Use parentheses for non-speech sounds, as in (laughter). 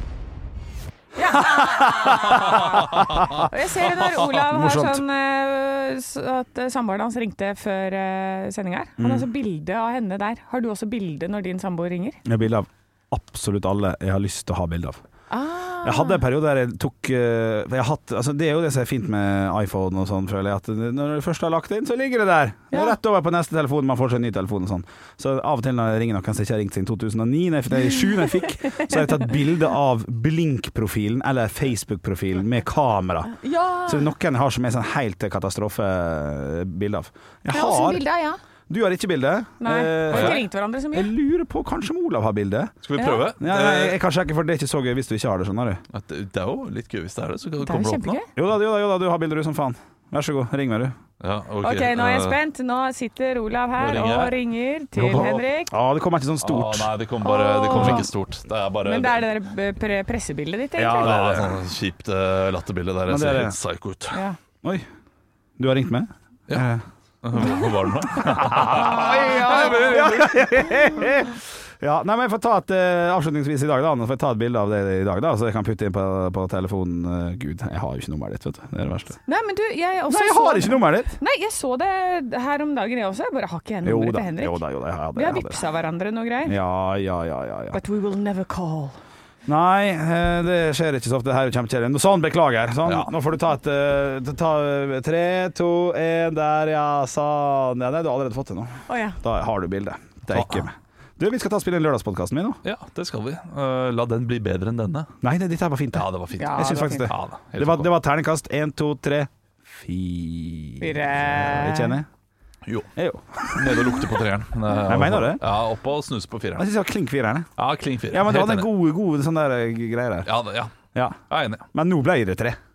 Og jeg ser (laughs) når Olav har sånn eh, s- at eh, samboeren hans ringte før uh, sendinga her. Han Mm. har også bilde av henne der. Har du også bilde når din samboer ringer? Jeg har bilde av absolutt alle jeg har lyst til å ha bilde av. Jeg hadde en periode der jeg tok eh, for jeg har hatt, altså Det er jo det som er fint med iPhone og sånn, føler jeg. At når du først har lagt det inn, så ligger det der. Det er Rett over på neste telefon. Man får seg en ny telefon og sånn. Så av og til når jeg ringer noen som ikke har ringt siden 2009, nei, for det er sju jeg fikk, så har jeg tatt bilde av Blink-profilen eller Facebook-profilen med kamera. Ja! Så det er noen jeg har som er sånn helt katastrofe-bilde av. Jeg har, bilde av, ja. du har ikke bilde. Nei, Eh, har ikke ringt hverandre så jeg mye. lurer på Kanskje om Olav har bilde? Skal vi Ja. prøve? Ja, nei, jeg kan sjekke, for det er ikke så gøy hvis du ikke har det. skjønner du At Det, det er jo litt gøy hvis det er det. Så Det er kommer jo det opp nå. kjempegøy. Jo da, jo da, jo da du har bilder du som faen. Vær så god, ring meg, du. Ja, ok, Ok, nå er jeg eh, spent. Nå sitter Olav her Nå ringer jeg. og ringer til Jobba. Henrik. Ja, det kommer ikke sånn Å, stort. nei, det kommer bare det kommer ikke stort. Det er bare Men det er det der b- pre- pressebildet ditt, Ja, egentlig. det er sånn kjipt uh, latterbilde der. Men Jeg det er ser det. helt psycho ut. Ja. Oi. Du har ringt meg? Ja. Eh, Hvor var den (laughs) da? ja. Nei, men jeg får ta et eh, avslutningsvis i dag, da. Nå får jeg ta et bilde av det i dag, da, så jeg kan putte inn på, på telefonen. Eh, Gud, jeg har jo ikke nummeret ditt, vet du. Det er det verste. Nei, men du, jeg også Nei, jeg har ikke nummeret ditt! Nei, jeg så det her om dagen, jeg også. Jeg bare har ikke Jo nummeret da, jo til Henrik. da, jo da, jeg har det. Vi har jeg har det. vippsa hverandre noe greier. Ja, ja, ja, ja. ja. But we will never call. Nei, eh, det skjer ikke så ofte. Det her er kjempekjedelig. Nå- Sånn, beklager. Sånn. Ja. Nå får du ta et eh, ta, eh, Tre, to, én, der, ja, sånn. Ja, nei, du har allerede fått det nå. Å ja. Da har du bildet. Det er Ta- ikke med. Du, vi skal ta og spille inn lørdagspodkasten min nå. Ja, det skal vi. Eh, la den bli bedre enn denne. Nei, nei, dette her var fint. Ja, det var fint. Ja, jeg syns det var faktisk det. Ja, da, helt Det var, ok. det var terningkast én, to, tre, fire Fire. Ikke enig? Jo. Eh, Jo. Nede og lukte på treeren. (laughs) Jeg mener det. Ja, Oppe og snuse på Jeg fireren. syns det var klink fire. her, jeg. Ja, kling fire. Ja, men det Helt var den enig. gode, gode sånn der eh, greier der. Ja, det- ja, Ja. jeg er enig. Men nå ble det tre.